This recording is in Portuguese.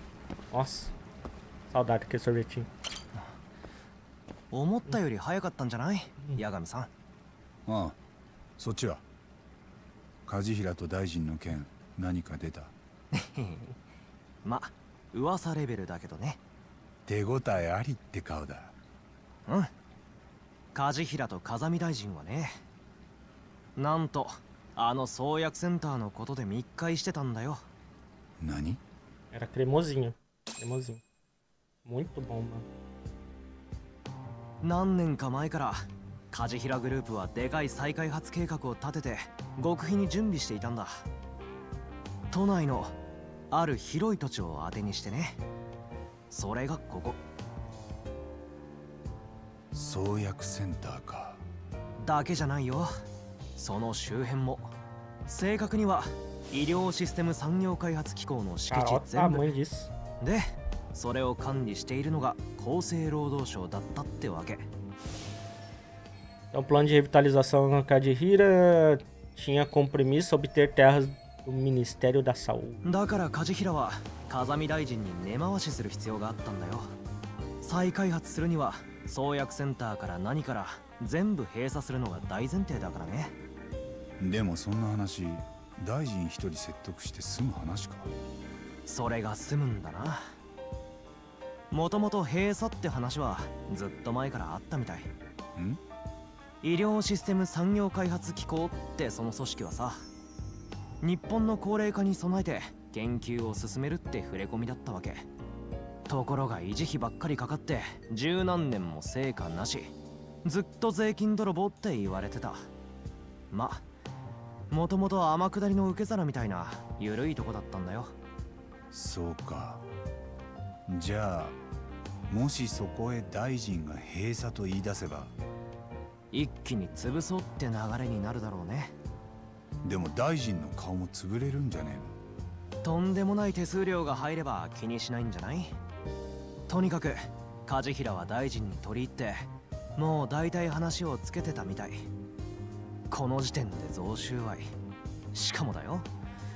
Nossa. Saudade daquele sorvetinho. 思ったより早かったんじゃない八神さんああそっちは梶平と大臣の件何か出たまあ 噂レベルだけどね手応えありって顔だうん梶平と風見大臣はねなんとあの創薬センターのことで密会してたんだよ何？Era cremosinho. Cremosinho. Muito bom, mano. 何年か前から梶平グループはでかい再開発計画を立てて極秘に準備していたんだ都内のある広い土地を当てにしてね。それがここ。創薬センターか。だけじゃないよ。その周辺も。正確には医療システム産業開発機構の敷地全部。いいで,す。でそれを管理しているのが厚生労働省だったってわけ。Revitalização na Cadihira tinha como premissa obter terras Ministério da Saúde. だから梶平は風見大臣に根回しする必要があったんだよ。再開発するには創薬センターから何から全部閉鎖するのが大前提だからね。でもそんな話大臣一人説得して済む話か。それが済むんだな。もともと閉鎖って話はずっと前からあったみたい。ん？医療システム産業開発機構ってその組織はさ日本の高齢化に備えて研究を進めるって触れ込みだったわけ。ところが維持費ばっかりかかって十何年も成果なし。ずっと税金泥棒って言われてた。まもともと天下りの受け皿みたいな緩いとこだったんだよ。そうか。じゃあもしそこへ大臣が閉鎖と言い出せば。一気に潰そうって流れになるだろうねでも大臣の顔も潰れるんじゃねとんでもない手数料が入れば気にしないんじゃない？とにかく梶平は大臣に取り入ってもう大体話をつけてたみたい。この時点で贈収賄。しかもだよ。